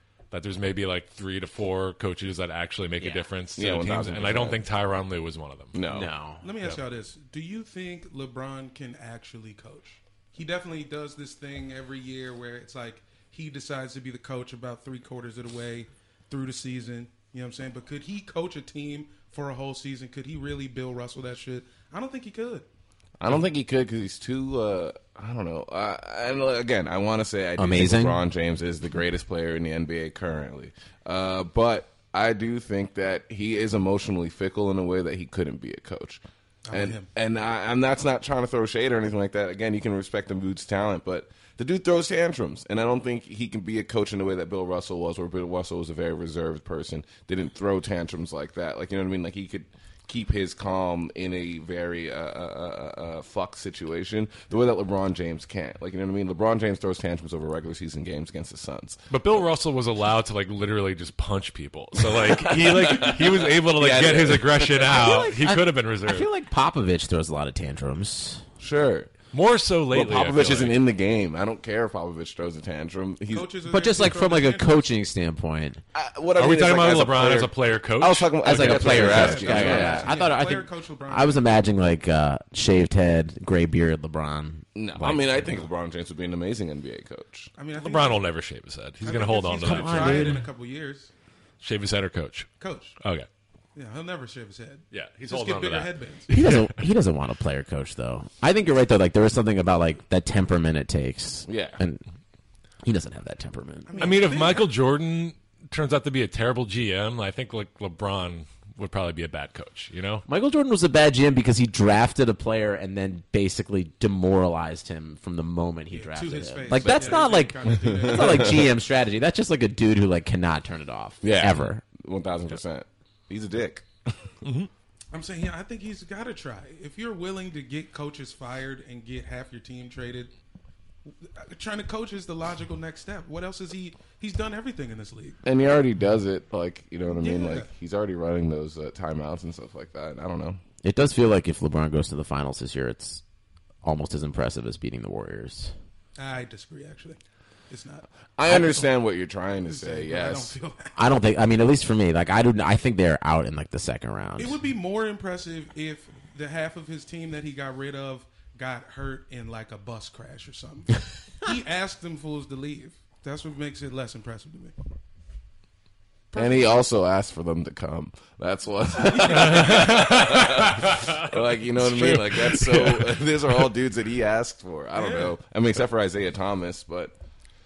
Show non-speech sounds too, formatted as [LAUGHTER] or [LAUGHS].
that there's maybe like three to four coaches that actually make a difference to Yeah, the teams, and I 1000%. don't think Tyron Lue was one of them. No. No. Let me ask y'all this: Do you think LeBron can actually coach? He definitely does this thing every year where it's like he decides to be the coach about three quarters of the way through the season. You know what I'm saying? But could he coach a team for a whole season? Could he really Bill Russell that shit? I don't think he could. I don't think he could because he's too. Uh, I don't know. Uh, and uh, again, I want to say I do Amazing. think LeBron James is the greatest player in the NBA currently, uh, but I do think that he is emotionally fickle in a way that he couldn't be a coach. and him. and I, and that's not trying to throw shade or anything like that. Again, you can respect the dude's talent, but the dude throws tantrums, and I don't think he can be a coach in the way that Bill Russell was, where Bill Russell was a very reserved person, didn't throw tantrums like that. Like you know what I mean? Like he could keep his calm in a very uh, uh, uh, uh, fuck situation, the way that LeBron James can't. Like you know what I mean? LeBron James throws tantrums over regular season games against the Suns. But Bill Russell was allowed to like literally just punch people, so like he like he was able to like Yeah, get yeah. his aggression out. he I- could have been reserved I feel like Popovich throws a lot of tantrums. Sure. more so lately. well, I Popovich feel isn't like. in the game. I don't care if Popovich throws a tantrum. He's, Coaches are But there just to like throw from their like a tantrums. coaching standpoint, I- what I Are mean we is, talking like, about LeBron as a player coach? I was talking as like okay, a that's what you player were coach. asking. Yeah, That's yeah, what I yeah. was I thought I Player think coach LeBron. I was imagining like uh, shaved head, gray beard LeBron. No, I mean I think LeBron James would be an amazing NBA coach. I mean, I think LeBron will never shave his head. He's I going to think hold if on to he's that. gonna try it in a couple years. Shave his head or coach? Coach, Okay. yeah, he'll never shave his head. Yeah, he's just holding get on to bigger that. headbands. He [LAUGHS] doesn't. He doesn't want a player coach, though. I think you're right, though. Like there is something about like that temperament it takes. Yeah. and he doesn't have that temperament. I mean, if Michael Jordan turns out to be a terrible GM, I think like LeBron would probably be a bad coach. You know, Michael Jordan was a bad GM because he drafted a player and then basically demoralized him from the moment he drafted to his him. face. Like But that's yeah, not they like kinda do that. [LAUGHS] that's not like GM strategy. That's just like a dude who like cannot turn it off. Yeah, ever. one thousand percent. He's a dick. I'm saying, yeah, I think he's got to try. If you're willing to get coaches fired and get half your team traded, trying to coach is the logical next step. What else is he? He's done everything in this league. And he already does it, like you know what I mean. Yeah. Like he's already running those uh, timeouts and stuff like that. I don't know. It does feel like if LeBron goes to the finals this year, it's almost as impressive as beating the Warriors. I disagree. Actually, it's not. I understand what you're trying to say. But I Yes, don't feel that. I don't think. I mean, at least for me, like I do. I think they're out in like the second round. It would be more impressive if the half of his team that he got rid of got hurt in like a bus crash [LAUGHS] or something. he asked them fools to leave. That's what makes it less impressive to me. and he also asked for them to come. That's what. like you know what I mean. Like that's so. [LAUGHS] these are all dudes that he asked for. I don't know. I mean, except for Isaiah Thomas, but